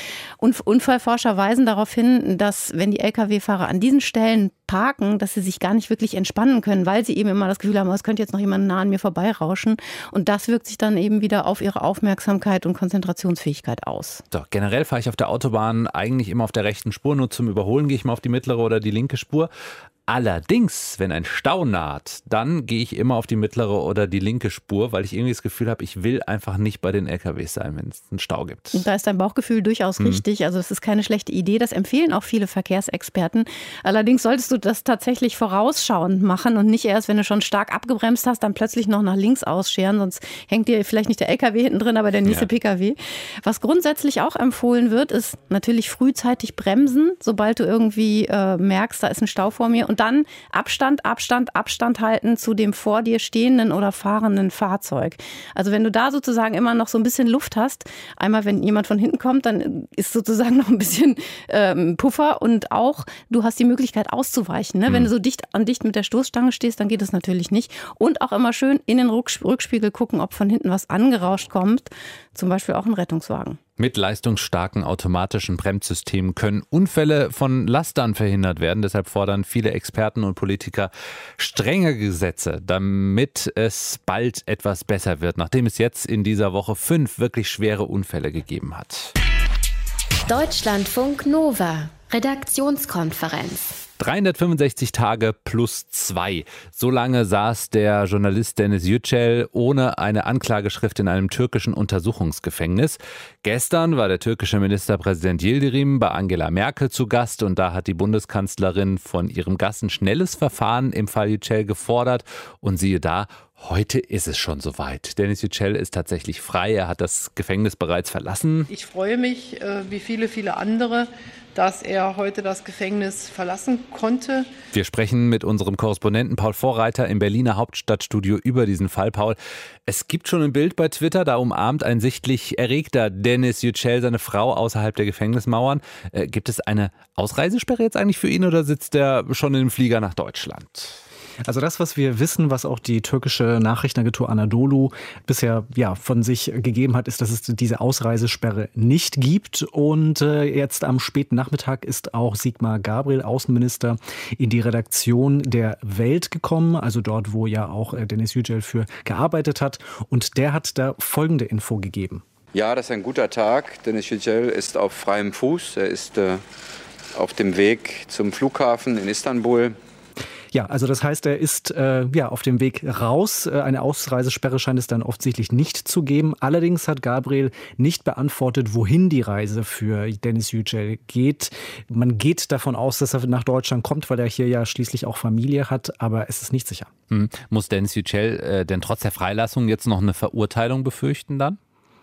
Und Unfallforscher weisen darauf hin, dass wenn die Lkw-Fahrer an diesen Stellen parken, dass sie sich gar nicht wirklich entspannen können, weil sie eben immer das Gefühl haben, oh, es könnte jetzt noch jemand nah an mir vorbeirauschen. Und das wirkt sich dann eben wieder auf ihre Aufmerksamkeit und Konzentrationsfähigkeit aus. So, generell fahre ich auf der Autobahn eigentlich immer auf der rechten Spur. Nur zum Überholen gehe ich mal auf die mittlere oder die linke Spur. Allerdings, wenn ein Stau naht, dann gehe ich immer auf die mittlere oder die linke Spur, weil ich irgendwie das Gefühl habe, ich will einfach nicht bei den LKWs sein, wenn es einen Stau gibt. Und da ist dein Bauchgefühl durchaus hm. richtig. Also es ist keine schlechte Idee. Das empfehlen auch viele Verkehrsexperten. Allerdings solltest du das tatsächlich vorausschauend machen und nicht erst, wenn du schon stark abgebremst hast, dann plötzlich noch nach links ausscheren. Sonst hängt dir vielleicht nicht der LKW hinten drin, aber der nächste ja. PKW. Was grundsätzlich auch empfohlen wird, ist natürlich frühzeitig bremsen, sobald du irgendwie äh, merkst, da ist ein Stau vor mir und dann Abstand, Abstand, Abstand halten zu dem vor dir stehenden oder fahrenden Fahrzeug. Also wenn du da sozusagen immer noch so ein bisschen Luft hast, einmal wenn jemand von hinten kommt, dann ist sozusagen noch ein bisschen ähm, Puffer und auch du hast die Möglichkeit auszuweichen. Ne? Mhm. Wenn du so dicht an dicht mit der Stoßstange stehst, dann geht das natürlich nicht. Und auch immer schön in den Rückspiegel gucken, ob von hinten was angerauscht kommt, zum Beispiel auch ein Rettungswagen. Mit leistungsstarken automatischen Bremssystemen können Unfälle von Lastern verhindert werden. Deshalb fordern viele Experten und Politiker strenge Gesetze, damit es bald etwas besser wird, nachdem es jetzt in dieser Woche fünf wirklich schwere Unfälle gegeben hat. Deutschlandfunk Nova, Redaktionskonferenz. 365 Tage plus zwei. So lange saß der Journalist Dennis Yücel ohne eine Anklageschrift in einem türkischen Untersuchungsgefängnis. Gestern war der türkische Ministerpräsident Yildirim bei Angela Merkel zu Gast und da hat die Bundeskanzlerin von ihrem Gast ein schnelles Verfahren im Fall Yücel gefordert und siehe da, Heute ist es schon soweit. Dennis Yücel ist tatsächlich frei. Er hat das Gefängnis bereits verlassen. Ich freue mich, äh, wie viele, viele andere, dass er heute das Gefängnis verlassen konnte. Wir sprechen mit unserem Korrespondenten Paul Vorreiter im Berliner Hauptstadtstudio über diesen Fall. Paul, es gibt schon ein Bild bei Twitter, da umarmt ein sichtlich erregter Dennis Yücel seine Frau außerhalb der Gefängnismauern. Äh, gibt es eine Ausreisesperre jetzt eigentlich für ihn oder sitzt er schon in dem Flieger nach Deutschland? Also das, was wir wissen, was auch die türkische Nachrichtenagentur Anadolu bisher ja von sich gegeben hat, ist, dass es diese Ausreisesperre nicht gibt. Und äh, jetzt am späten Nachmittag ist auch Sigmar Gabriel, Außenminister, in die Redaktion der Welt gekommen, also dort, wo ja auch äh, Dennis Yücel für gearbeitet hat. Und der hat da folgende Info gegeben. Ja, das ist ein guter Tag. Dennis Yücel ist auf freiem Fuß. Er ist äh, auf dem Weg zum Flughafen in Istanbul. Ja, also das heißt, er ist äh, ja auf dem Weg raus. Äh, eine Ausreisesperre scheint es dann offensichtlich nicht zu geben. Allerdings hat Gabriel nicht beantwortet, wohin die Reise für Dennis Yücel geht. Man geht davon aus, dass er nach Deutschland kommt, weil er hier ja schließlich auch Familie hat, aber es ist nicht sicher. Hm. Muss Dennis Yücel äh, denn trotz der Freilassung jetzt noch eine Verurteilung befürchten dann?